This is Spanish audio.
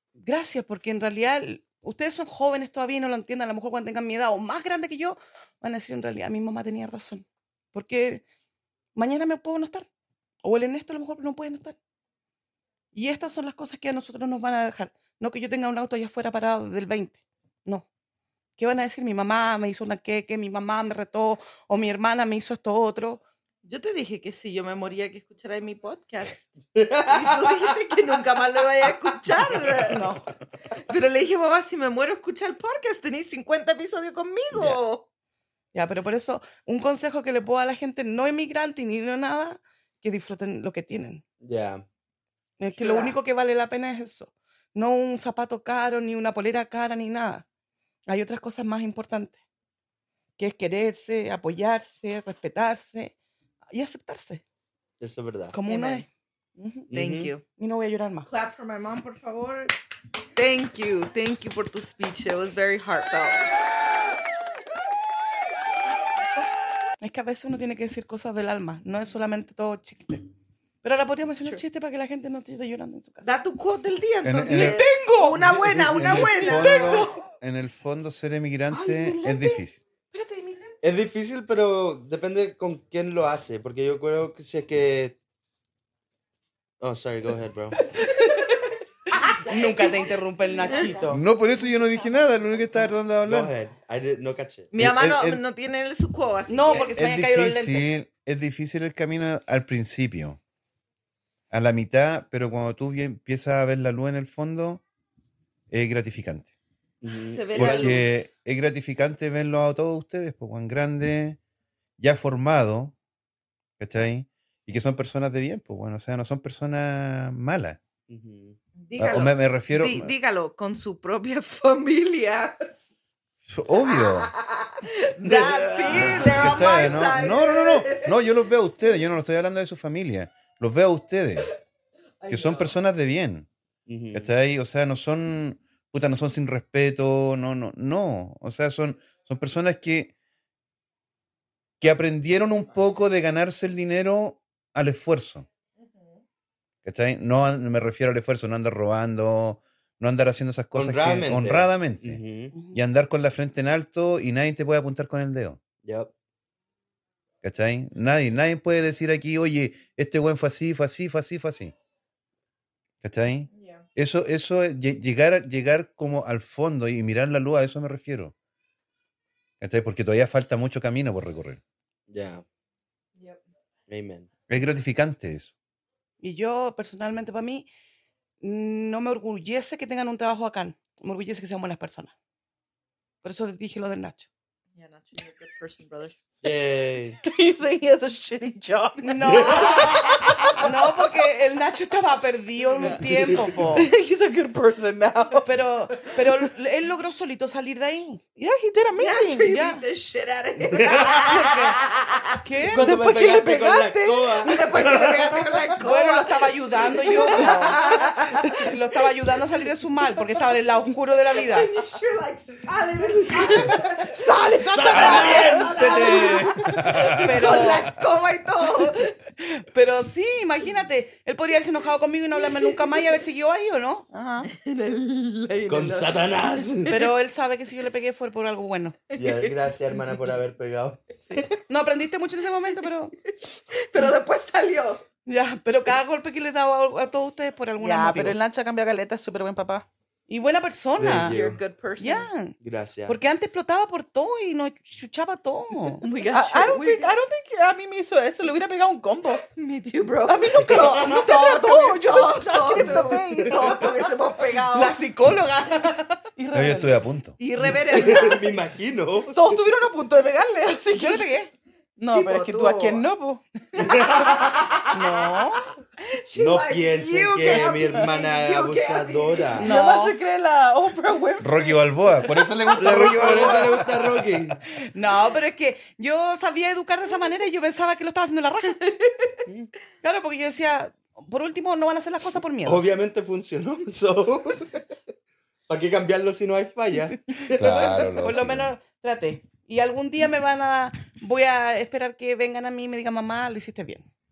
gracias, porque en realidad l- ustedes son jóvenes todavía y no lo entiendan. A lo mejor cuando tengan mi edad o más grande que yo, van a decir en realidad mi mamá tenía razón. Porque mañana me puedo no estar. O el Ernesto a lo mejor no puede no estar. Y estas son las cosas que a nosotros nos van a dejar. No que yo tenga un auto allá afuera parado del 20. No. ¿Qué van a decir? Mi mamá me hizo una queque, mi mamá me retó, o mi hermana me hizo esto otro. Yo te dije que si yo me moría que escucharais mi podcast. Y tú dijiste que nunca más lo vayas a escuchar. No. Pero le dije, mamá, si me muero, escucha el podcast. Tenéis 50 episodios conmigo. Ya, pero por eso, un consejo que le puedo dar a la gente no emigrante ni no nada, que disfruten lo que tienen. Ya. Es que lo Claro. único que vale la pena es eso. No un zapato caro, ni una polera cara, ni nada. Hay otras cosas más importantes, que es quererse, apoyarse, respetarse y aceptarse Eso es verdad. como uno Amen. es. Ujú. Thank Ujú. you. Y no voy a llorar más. Clap for my mom, por favor. Thank you. Thank you por tu speech. It was very heartfelt. Es que a veces uno tiene que decir cosas del alma, no es solamente todo chiste. Pero ahora podríamos hacer un Sure. chiste para que la gente no esté llorando en su casa. Da tu quote del día, En- en entonces. el- tengo! Una buena, una En el buena. fondo- En el fondo, ser emigrante es difícil. Espérate, mira. Es difícil, pero depende con quién lo hace, porque yo creo que si es que Oh, sorry, go ahead, bro. Nunca te interrumpe el Nachito. No, por eso yo no dije nada, lo único que estaba tratando de Go hablar. ahead. I did- no caché. Mi El- mamá no, el- el- no tiene el su quote, así No, que- porque se me Es han caído los lentes. difícil, es difícil el camino al principio, a la mitad, pero cuando tú bien- empiezas a ver la luz en el fondo, es gratificante. Ujú. Se ve la Porque es gratificante verlo a todos ustedes, pues Juan Grande, ya formado, ¿cachai? Y que son personas de bien, pues bueno, o sea, no son personas malas. Ujú. Dígalo. Ah, O me, me refiero, Di- dígalo, con su propia familia. obvio. That's it, they're on ¿Cachai? my No, side. no, no, no, no. No, yo los veo a ustedes, yo no estoy hablando de su familia. Los veo a ustedes, que son personas de bien. Ujú. ¿Cachai? O sea, no son, puta, no son sin respeto, no, no, no. O sea, son, son personas que, que aprendieron un poco de ganarse el dinero al esfuerzo. ¿Cachai? No an- me refiero al esfuerzo, no andar robando, no andar haciendo esas cosas Honradamente. que honradamente. Ujú. Ujú. Y andar con la frente en alto y nadie te puede apuntar con el dedo. Yup. ¿Cachai? Nadie, nadie puede decir aquí, oye, este buen fue así, fue así, fue así, fue así. ¿Cachai? Eso, eso, es lle- llegar, a- llegar como al fondo y mirar la luz, a eso me refiero. ¿Cachai? Porque todavía falta mucho camino por recorrer. Ya. Amen. Es gratificante eso. Y yo, personalmente, para mí, no me orgullece que tengan un trabajo acá. Me orgullece que sean buenas personas. Por eso dije lo del Nacho. Yeah, Nacho, you're a good person, brother. Yay. You say he has a shitty job. No, no, porque el Nacho estaba perdido en un tiempo, po. He's a good person now. Pero, pero él logró solito salir de ahí. Yeah, he did Nacho, amazing. you ya. beat the shit out of him. ¿Qué? Cuando me Después que le pegaste con la pegaste. escoba. Después que le pegaste con la escoba. Bueno, lo estaba ayudando yo. po. Lo estaba ayudando a salir de su mal, porque estaba en el lado oscuro de la vida. You're like, "Sale de ¡Sale, ¡Siéntete! Pero, con la escoba y todo. pero sí, imagínate, él podría haberse enojado conmigo y no hablarme nunca más y haber seguido ahí, ¿o no? Ah. En el- en Con el- Satanás. Pero él sabe que si yo le pegué fue por algo bueno. Ya, gracias, hermana, por haber pegado. No aprendiste mucho en ese momento, pero Pero después salió. ya, pero cada golpe que le he dado a, a todos ustedes por alguna Ya, pero el Nacho ha cambiado caleta, es súper buen papá. Y buena persona. Thank you. You're a good person. Yeah. Gracias. Porque antes explotaba por todo y nos chuchaba todo. Oh my I, gosh. I don't we're think, good. I don't think a mí me hizo eso. Le hubiera pegado un combo. Me too, bro. A mí nunca lo, no te trató. Yo Todos no- no- me- todos nos hubiésemos pegado. La psicóloga. No, yo estoy a punto. Irreverente. Me imagino. Todos estuvieron a punto de pegarle, así Yo que le pegué. No, Sí, pero po, es que tú. tú a quién no, po. no. She's no like, piensen "You que can't mi be- hermana you es can't be- abusadora. No. No. Nada más se cree la Oprah Winfrey. Rocky Balboa, por eso le gusta Por Rocky eso le Balboa. gusta Rocky. No, pero es que yo sabía educar de esa manera y yo pensaba que lo estaba haciendo la raja. Claro, porque yo decía, por último, no van a hacer las cosas por miedo. Obviamente funcionó. So. ¿Para qué cambiarlo si no hay falla? Claro, Por lógico. lo menos traté. Y algún día me van a. Voy a esperar que vengan a mí y me digan, mamá, lo hiciste bien.